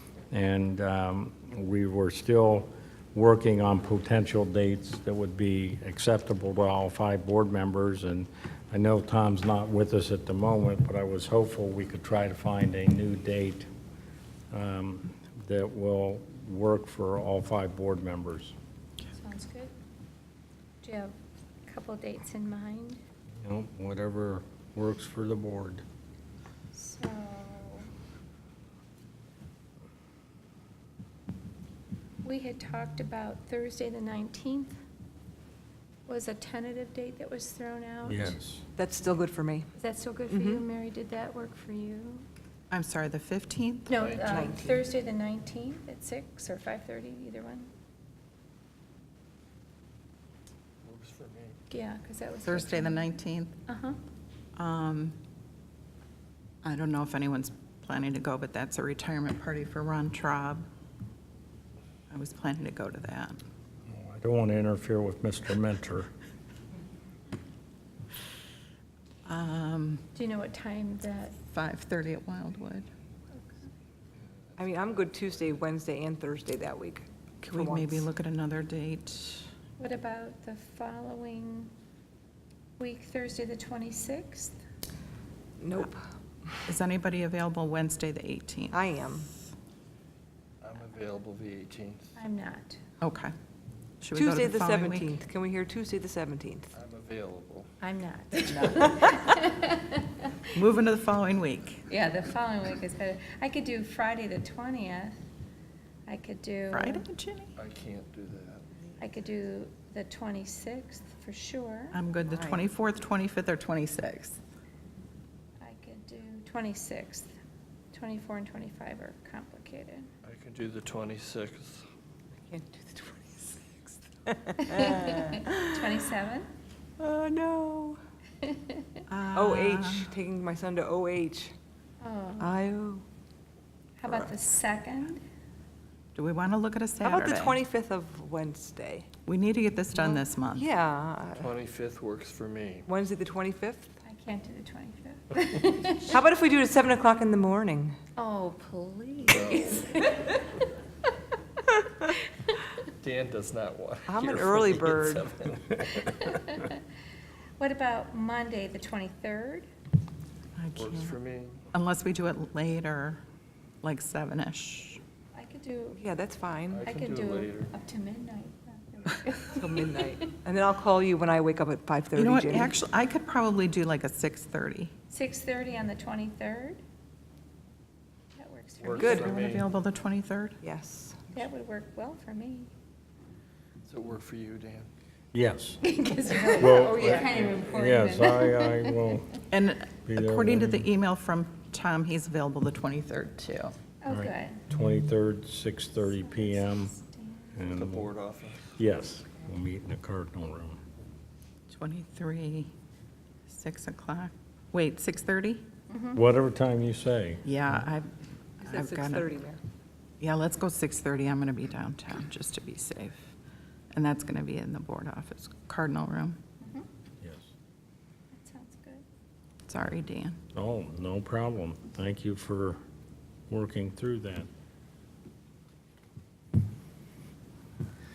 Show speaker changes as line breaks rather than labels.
and um, we were still working on potential dates that would be acceptable to all five board members, and I know Tom's not with us at the moment, but I was hopeful we could try to find a new date um, that will work for all five board members.
Sounds good. Do you have a couple dates in mind?
You know, whatever works for the board.
So, we had talked about Thursday, the 19th was a tentative date that was thrown out.
Yes.
That's still good for me.
Is that still good for you, Mary? Did that work for you?
I'm sorry, the 15th?
No,
Right.
um, Thursday, the 19th at 6 or 5:30, either one?
Works for me.
Yeah, because that was.
Thursday, the 19th.
Uh-huh.
Um, I don't know if anyone's planning to go, but that's a retirement party for Ron Traub. I was planning to go to that.
I don't want to interfere with Mr. Mentor.
Um,
Do you know what time that?
5:30 at Wildwood.
I mean, I'm good Tuesday, Wednesday, and Thursday that week.
Can
for
we maybe
once.
look at another date?
What about the following week, Thursday, the 26th?
Nope,
Is anybody available Wednesday, the 18th?
I am.
I'm available the 18th.
I'm not.
Okay. Should we go to
Tuesday, the
following week?
17th. Can we hear Tuesday, the 17th?
I'm available.
I'm not.
Moving to the following week,
Yeah, the following week is better. I could do Friday, the 20th. I could
Uh,
do.
Friday, Jenny?
I can't do that.
I could do the 26th for sure.
Um.
I'm good, the
Fine.
24th, 25th, or 26th.
I could do 26th. 24 and 25 are complicated.
I can do the 26th.
Can't do the 26th.
27?
Oh, no.
Uh,
OH, taking my son to OH.
Oh, how
I, how
about the 2nd?
Do we want to look at a Saturday?
about the 25th of Wednesday?
We need to get this done this month.
Yeah,
25th works for me.
Wednesday, the 25th?
I can't do the 25th.
How about if we do it at 7 o'clock in the morning?
Oh, please.
Dan does not want. to
I'm
hear
an
from
early
me at
bird.
seven.
What about Monday, the 23rd?
I
Works for
can't-
me.
Unless we do it later, like seven-ish.
I could do,
Yeah, that's fine,
I
I could
can do
do
later.
up to midnight.
till midnight. And then I'll call you when I wake up at 5:30, Jenny.
You know what, actually, I could probably do like a 6:30.
6:30 on the 23rd? That works for me.
Works
Good.
for
Everyone
me.
available the 23rd?
Yes.
That would work well for me.
Does it work for you, Dan?
Yes.
Because you know,
Well,
it's kind of
Yes,
important.
I, I will.
And
Be there
according to
when-
the email from Tom, he's available the 23rd too.
Oh,
Right.
good.
23rd, 6:30 PM.
At
and
The board office.
Yes, we'll meet in the Cardinal Room.
23, 6 o'clock. Wait, 6:30?
Whatever time you say.
Yeah, I've,
Is that
I've got
6:30,
it.
Mayor?
Yeah, let's go 6:30. I'm going to be downtown, just to be safe. And that's going to be in the board office, Cardinal Room.
Yes.
Mm-hmm. That sounds good.
Sorry, Dan.
Oh, no problem. Thank you for working through that.
All